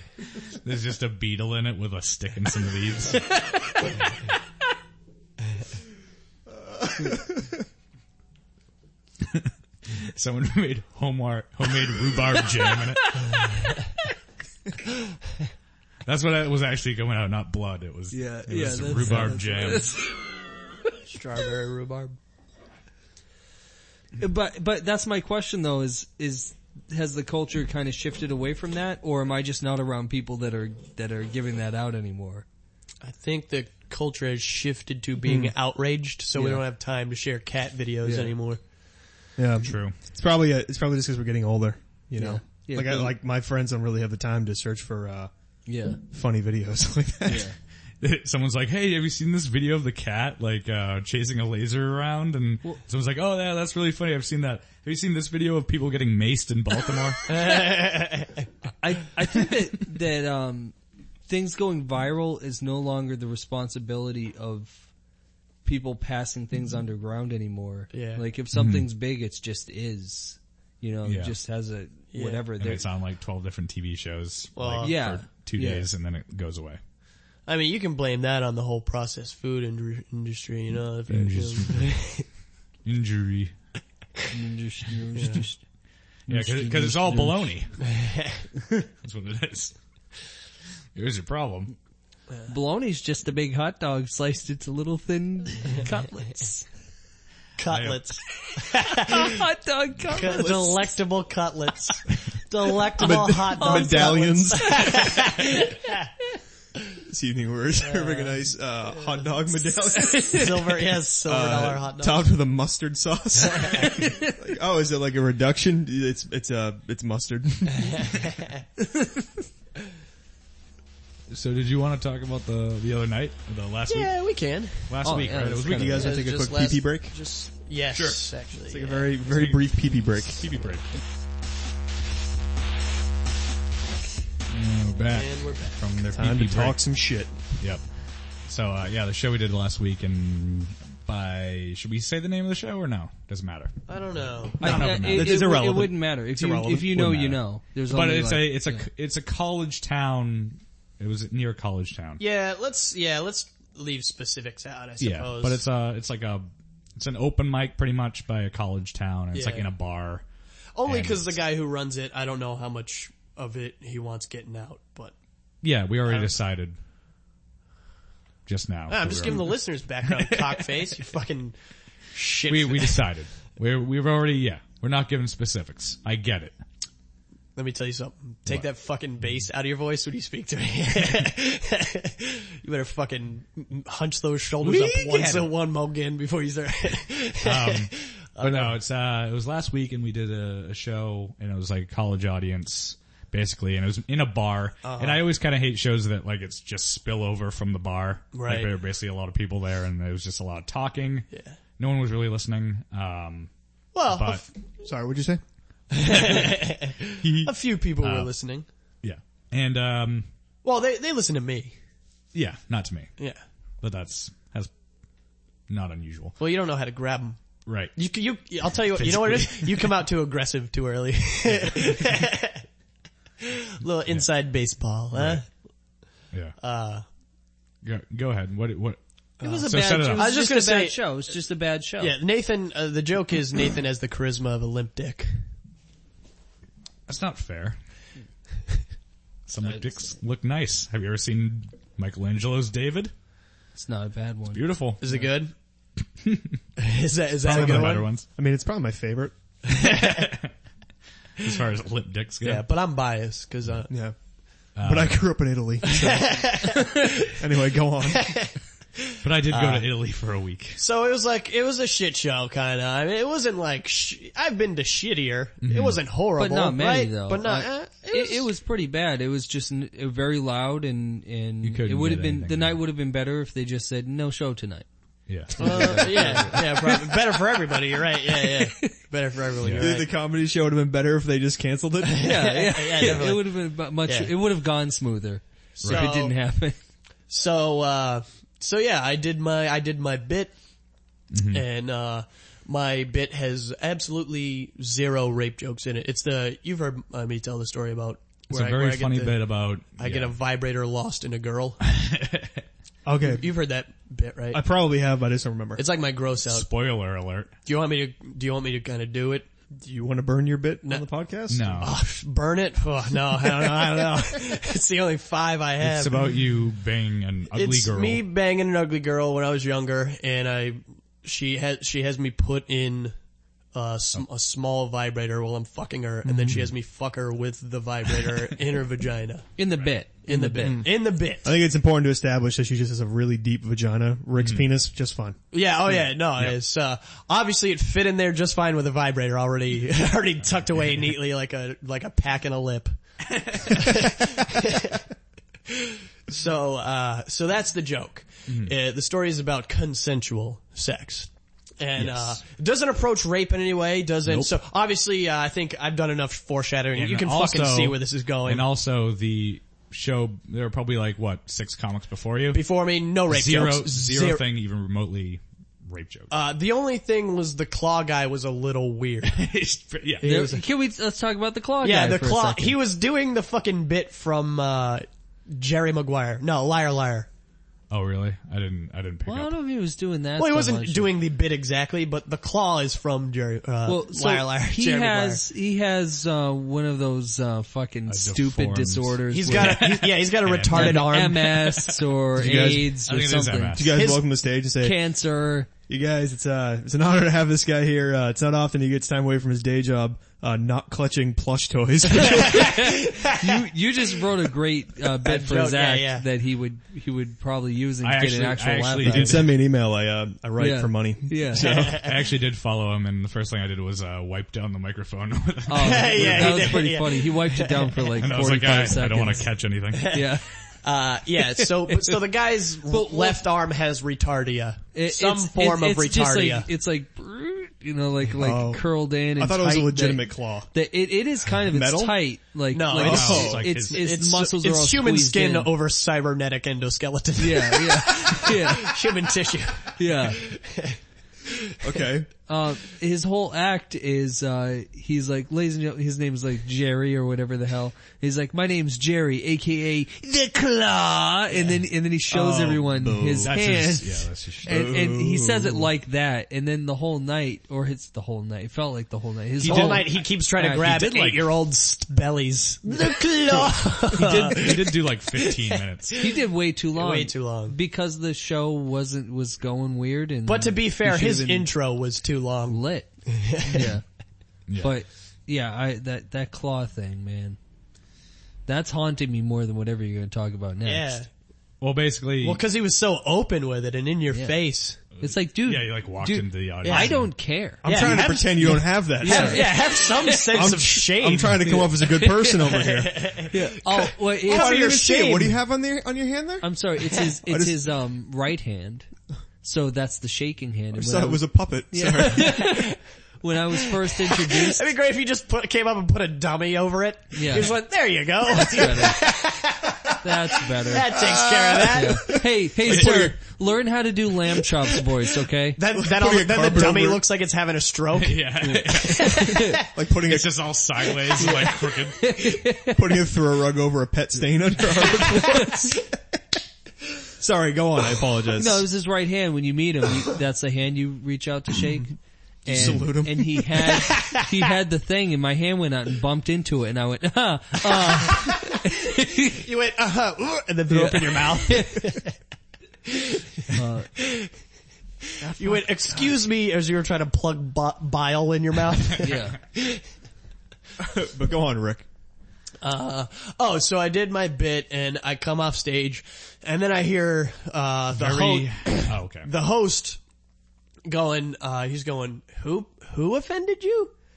There's just a beetle in it with a stick and some leaves. Someone made homemade homemade rhubarb jam in it. That's what it was actually going out, not blood. It was Yeah, it was yeah, that's- rhubarb that's- jam. Strawberry rhubarb. But but that's my question though is is has the culture kind of shifted away from that or am I just not around people that are that are giving that out anymore? I think the culture has shifted to being outraged, so we Mm-hmm. Yeah. don't have time to share cat videos Yeah. anymore. Yeah, True. it's probably a, it's probably just because we're getting older. You know, Yeah. Yeah, like I, but- like my friends don't really have the time to search for uh, Yeah. funny videos like that. Yeah. Someone's like, "Hey, have you seen this video of the cat like uh chasing a laser around?" And someone's like, "Oh, yeah, that's really funny. I've seen that. Have you seen this video of people getting maced in Baltimore?" I I think that that um things going viral is no longer the responsibility of people passing things underground anymore. Yeah. Like if something's big it's just is. You know, Yeah. it just has a whatever and there- it's on like 12 different TV shows Well, like, yeah. for two Yeah. days and then it goes away. I mean, you can blame that on the whole processed food ind- industry, you know. if- Injury. Yeah. Yeah, because it's all baloney. That's what it is. Here's your problem. Bologna's just a big hot dog sliced into little thin cutlets. Cutlets. hot dog Cut- cutlets. Delectable cutlets. Delectable hot dog medallions. this evening we're serving a nice uh, hot dog medallion, cutlets. Silver, yes, silver dollar hot dog. topped with a mustard sauce. Like, oh, is it like a reduction? It's it's uh it's mustard. So did you want to talk about the the other night, the last week, yeah, we can. last Oh, week? yeah, right? It that's was kinda- weekend. You guys want to It's take a just quick last- PP break? Just yes, Sure. actually. Take yeah. a very very brief PP break. TV break. And we're back And we're back. from their Time pee-pee to talk break. some shit. Yep. So uh, yeah, the show we did last week, and by should we say the name of the show or no? Doesn't matter. I don't know. I- No, no, it- no. it, It's it- irrelevant. It wouldn't matter. If you, irrelevant. if you know, Wouldn't you matter. know. There's But only it's like- a it's a it's a college town. It was near college town. Yeah, let's yeah, let's leave specifics out. I Yeah, suppose. but it's a it's like a it's an open mic pretty much by a college town. And It's like Yeah. in a bar. only and because the guy who runs it, I don't know how much of it he wants getting out. But Yeah, we already decided. Just now. Ah, I'm We just were- giving the listeners background, cockface. You fucking shit. we we decided. We're we've already yeah. We're not giving specifics. I get it. Let me tell you something. Take that fucking bass out of your voice when you speak to me. you better fucking hunch those shoulders We up get once it. a one again before you start. Um, but no, it's uh, it was last week, and we did a, a show, and it was like a college audience basically, and it was in a bar. Uh-huh. And I always kind of hate shows that like it's just spillover from the bar. Right. Like, there were basically a lot of people there, and there was just a lot of talking. Yeah. No one was really listening. Um, well, a, but f- Sorry, what'd you say? a few people uh, were listening. yeah, and um, Well, they they listen to me. yeah, not to me, Yeah. but that's that's not unusual, Well, you don't know how to grab them. right? You, c- you, I'll tell you what, you know what it is? You come out too aggressive too early. Little inside baseball, huh? Yeah. Uh, go, go ahead. What what? it was a so bad set it show. up. It I was was just just, gonna a say- bad show. It's just a bad show. Yeah, Nathan, uh, the joke is Nathan has the charisma of a limp dick. That's not fair. Some look dicks look nice. Have you ever seen Michelangelo's David? It's not a bad one. Beautiful. Is it good? is that, is that Probably a one of good the better one? ones I mean, it's probably my favorite. as far as lip dicks go. Yeah, but I'm biased cause, uh, Yeah. but I grew up in Italy. So. anyway, go on. But I did go Uh, to Italy for a week. so it was like, it was a shit show kinda. I mean, it wasn't like, sh- I've been to shittier. It wasn't horrible, But not many right? though. But not, I- uh, it, was, it was pretty bad. It was just n- uh, very loud and and couldn't it would get have been the anything night done. would have been better if they just said no show tonight. Yeah. uh, yeah, yeah, probably. better for everybody, you're right, yeah, yeah. Better for everybody, you're The- right. The comedy show would have been better if they just canceled it. Yeah, yeah, definitely. it would have been bu- much. Yeah. It would have gone smoother So- if it didn't happen. So uh so yeah, I did my I did my bit Mm-hmm. and uh my bit has absolutely zero rape jokes in it. It's the you've heard uh, me tell the story about It's where a I- very where I get funny the- bit about. I get a vibrator lost in a girl. Okay. You've heard that bit, right? I probably have, I just don't remember. it's like my gross out. spoiler alert. Do you want me to do you want me to kind of do it? Do you want to burn your bit on the podcast? No. Ugh, burn it? Oh, no, I don't know. I don't know. it's the only five I have. It's about you being an ugly it's girl. me banging an ugly girl when I was younger, and I she has she has me put in a, sm- a small vibrator while I'm fucking her, and then she has me fuck her with the vibrator in her vagina. In the bit. In, the, bit. In the bit. I think it's important to establish that she just has a really deep vagina. Rick's penis, just fine. Yeah, oh yeah, no, it's, uh, obviously it fit in there just fine with a vibrator already, already tucked away neatly like a, like a pack in a lip. so, uh, so that's the joke. Mm-hmm. Uh, the story is about consensual sex. And, uh, doesn't approach rape in any way, doesn't, so obviously, uh, I think I've done enough foreshadowing. And you can also- fucking see where this is going. And also the show, there were probably like what six comics before you. Before me, no rape Zero, jokes. zero thing even remotely rape joke. Uh, the only thing was the claw guy was a little weird. yeah. There- Can we, let's talk about the claw Yeah, guy the for a claw. second. He was doing the fucking bit from uh, Jerry Maguire. No, liar, liar. Oh really? I didn't. I didn't pick Well, I up. don't know if he was doing that. Well, he so wasn't much. doing the bit exactly, but the claw is from Jerry. Uh, Well, so liar, liar. He Jerry has he has uh, one of those uh, fucking stupid deformed- disorders. Maguire. He's where- got a he's, yeah, he's got a retarded arm. MS or you guys- AIDS I or think it is something. MS. You guys His- welcome to the stage and say, Cancer. you guys, it's, uh, it's an honor to have this guy here. Uh, it's not often he gets time away from his day job, uh, not clutching plush toys. You you just wrote a great uh, bit for joke, his yeah, act yeah. that he would he would probably use and I get an actually- actual I actually laugh out Dude, of it. send me an email. I, uh, I write Yeah. for money. Yeah. I actually did follow him, and the first thing I did was uh, wipe down the microphone. with Oh, that Yeah, that he was did, pretty yeah. funny. He wiped it down for like and I was like, 45 I, seconds. I don't want to catch anything. Yeah. Uh, yeah, so so the guy's left arm has retardia, It- some it's- form it's- of it's just like- retardia. it's like, you know, like, like Oh. curled in and I thought it was tight a that- legitimate claw. That it, it is kind of, it's Metal? Oh. tight. Like, No, like, no, it's, it's like it's, his- it's, it's muscles are all it's human squeezed skin in. over cybernetic endoskeleton. Yeah, yeah, yeah, human tissue. yeah. Okay. Uh, his whole act is, uh, he's like, ladies and gentlemen, his name's like Jerry or whatever the hell. He's like, my name's Jerry, aka The Claw. And then, and then he shows Oh, everyone boo. his That's hand. his, yeah, that's his shit. And, and he says it like that, and then the whole night, or it's the whole night, it felt like the whole night. His He, whole did, like, he keeps trying Yeah, to he grab did, like- eight-year-old st- bellies. The claw. he, did, he did do like 15 minutes. he did way too long. Way too long. Because the show wasn't, was going weird and- But to be fair, he should've his been intro was too long. Lit. yeah. Yeah. But, yeah, I, that, that claw thing, man. That's haunting me more than whatever you're gonna talk about next. Yeah. well, basically, Well, cause he was so open with it and in your Yeah. face. It's like, dude. yeah, you like walked dude, into the audience. I don't care. I'm Yeah, trying to have- pretend you don't have that. Have, yeah, have some sense I'm, of shame. I'm trying to come off as a good person over here. Oh, wait, I it's- don't your even see it. shame. What do you have on the on your hand there? I'm sorry, it's his, it's just- his, um, right hand. So that's the shaking hand. I And when saw I it was a puppet. Sorry. when I was first introduced. That'd be great if you just put, came up and put a dummy over it. Yeah. He was like, there you go. That's better. that takes care of that. Yeah. Hey, hey, sir, learn how to do lamb chops voice, okay? That, that all, Putting a then the carpet dummy over it. looks like it's having a stroke. Yeah, like putting a, it's just all sideways, and, like crooked. putting it through a rug over a pet stain under our Sorry, go on. I apologize. No, it was his right hand. When you meet him, you, that's the hand you reach out to shake. Mm-hmm. And, salute him. and he had he had the thing, and my hand went out and bumped into it, and I went, huh, uh, You went, uh huh, and then threw up in your mouth. you went, excuse me, as you were trying to plug bi- bile in your mouth. yeah, but go on, Rick. Uh, oh, so I did my bit and I come off stage and then I hear, uh, the, Very- ho- oh, okay. the host going, uh, he's going, who, who offended you?